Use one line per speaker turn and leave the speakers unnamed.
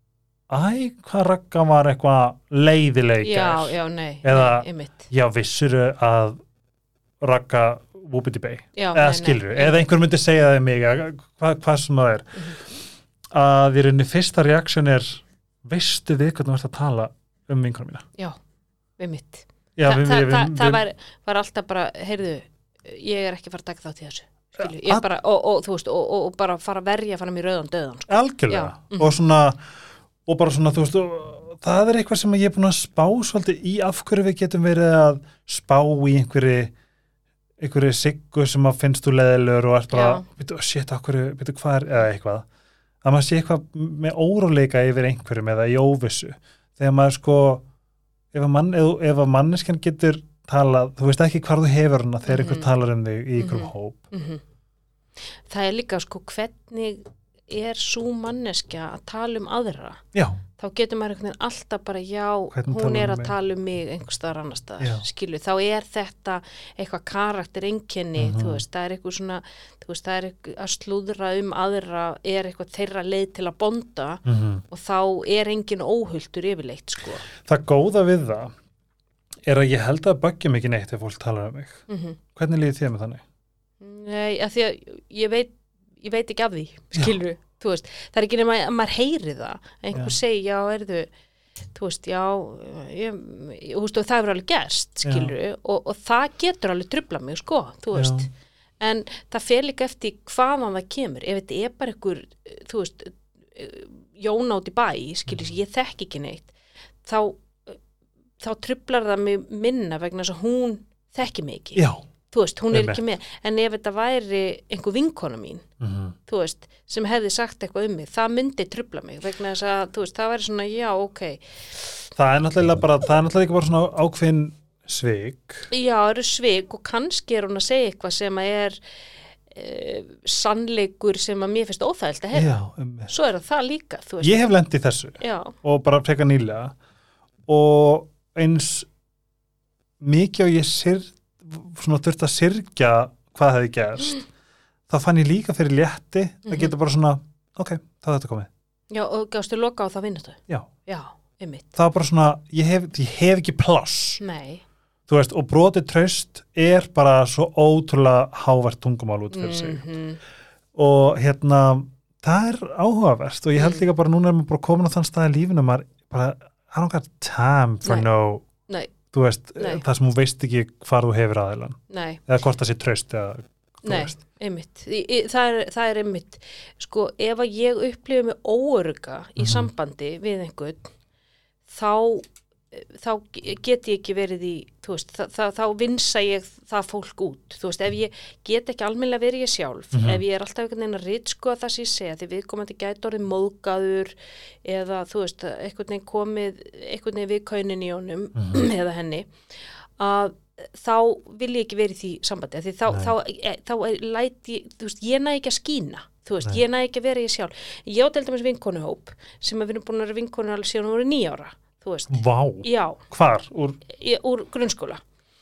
æ, hvað ragga var eitthvað leiðileikar
já, já, nei,
Eða-
nei,
já, vissuru að Whoopity Bay?
Já,
eða
nei,
eða einhver myndi segja það um mig að- hvað, hvað sem það er. Að í rauninni fyrsta reaksjón er veistu við hvernig þú ert að tala um vinkunum mína?
Já, einmitt.
já,
Þa,
við,
það,
við,
það,
við,
það var, var alltaf bara, heyrðu, ég er ekki að fara að taka þátt í þessu. Bara, og, og þú veist, og, og, bara fara að verja fara mér rauðan döðan, sko.
algjörlega.
Já, mhm.
og svona og bara svona, þú veist, það er eitthvað sem ég er búin að spá svolítið í af hverju við getum verið að spá í einhverju einhverju siggu sem að finnst þú leðilegur og ert bara, byrju, shit, okkur, byrju, hvað er, eða eitthvað að maður sé eitthvað með óróleika yfir einhverjum eða í óvissu þegar maður sko ef að, mann, ef, að manneskjan getur talað, þú veist ekki hvar þú hefur hana þegar einhver
Mhm.
talar um þig í einhverjum
Mhm.
hóp
Mhm. Það er líka sko hvernig er svo manneskja að tala um aðra
já,
þá getur maður einhvern veginn alltaf bara já,
Hvernig
hún er að
mig?
tala um mig einhver staðar annar staðar,
Já.
skilu, þá er þetta eitthvað karakter einkenni
Mhm.
þú veist, það er eitthvað svona þú veist, það er eitthvað að slúðra um aðra er eitthvað þeirra leið til að bonda
mm
og þá er engin óhulltur yfirleitt, sko
það góða við það er að ég held að böggja mikið neitt ef fólk talar um mig
mm
hvernig líði þér með þannig?
Nei, að því að ég veit ég veit ekki af því, veist, það er ekki nema að maður heyri það. Einhver
Já.
segi, já, erðu þú veist, já ég, ég, veist, það er alveg gerst, skilur og, og það getur alveg trubla mig, sko þú veist,
Já.
en það fer líka eftir hvaðan það kemur, ef þetta er bara einhver, þú veist jón átt í bæ, skilur,
Mhm.
ég þekk ekki neitt þá þá trublar það mig minna vegna þess að hún þekki mig ekki.
Já,
þú veist, hún er ekki með en ef þetta væri einhver vinkona mín
mm
þú veist, sem hefði sagt eitthvað um mig það myndi trubla mig vegna þess að veist, það væri svona, já, ok.
Það er náttúrulega bara það er náttúrulega ekki bara svona ákveðin svik.
Já, það eru svik og kannski er hún að segja eitthvað sem að er e, sannleikur sem að mér finnst óþægilt að hefða,
Já, um,
svo er það líka
ég hef lendið þessu
já,
og bara freka nýlega og eins mikið og ég syr, svona þurft að syrgja hvað hefði gerst þá fann ég líka fyrir létti það
Mhm.
getur bara svona, ok, þá er þetta komið.
Já, og gástu loka á það vinnastu
já,
já,
það var bara svona ég hef, ég hef ekki pláss.
Nei.
Þú veist, og brotið traust er bara svo ótrúlega hávert tungumál út fyrir sig.
Mhm.
og hérna það er áhugavert og ég held
Mm.
líka bara núna er maður bara komin á þann stað í lífinu maður bara, I don't got time for
Nei.
no
nei,
þú veist,
Nei.
það sem þú veist ekki hvar þú hefur aðeinan,
nei
eða hvort það sé traust eða,
Nei, einmitt. Það er, það er einmitt, sko, ef að ég upplifa mig óöruga í
Mhm.
sambandi við einhvern, þá, þá get ég ekki verið í, veist, þá, þá, þá vinsa ég það fólk út. Þú veist, ef ég get ekki almennilega verið ég sjálf,
Mhm.
ef ég er alltaf einhvern veginn að ritskoða það sem ég segja, því viðkomandi gæti orðið móðgaður eða, þú veist, einhvern veginn komið, einhvern veginn við kaunin í honum
Mhm.
eða henni, að þá vil ég ekki verið því sambandi því þá, þá, e, þá er- læt ég, þú veist, ég næ ekki að skína þú veist,
Nei.
ég næ ekki að vera ég sjálf ég á til dæmis vinkonuhóp sem við erum búin að vera vinkonu alveg síðan hún voru nýjára þú veist,
vá,
já,
hvar, úr
í, úr grunnskóla.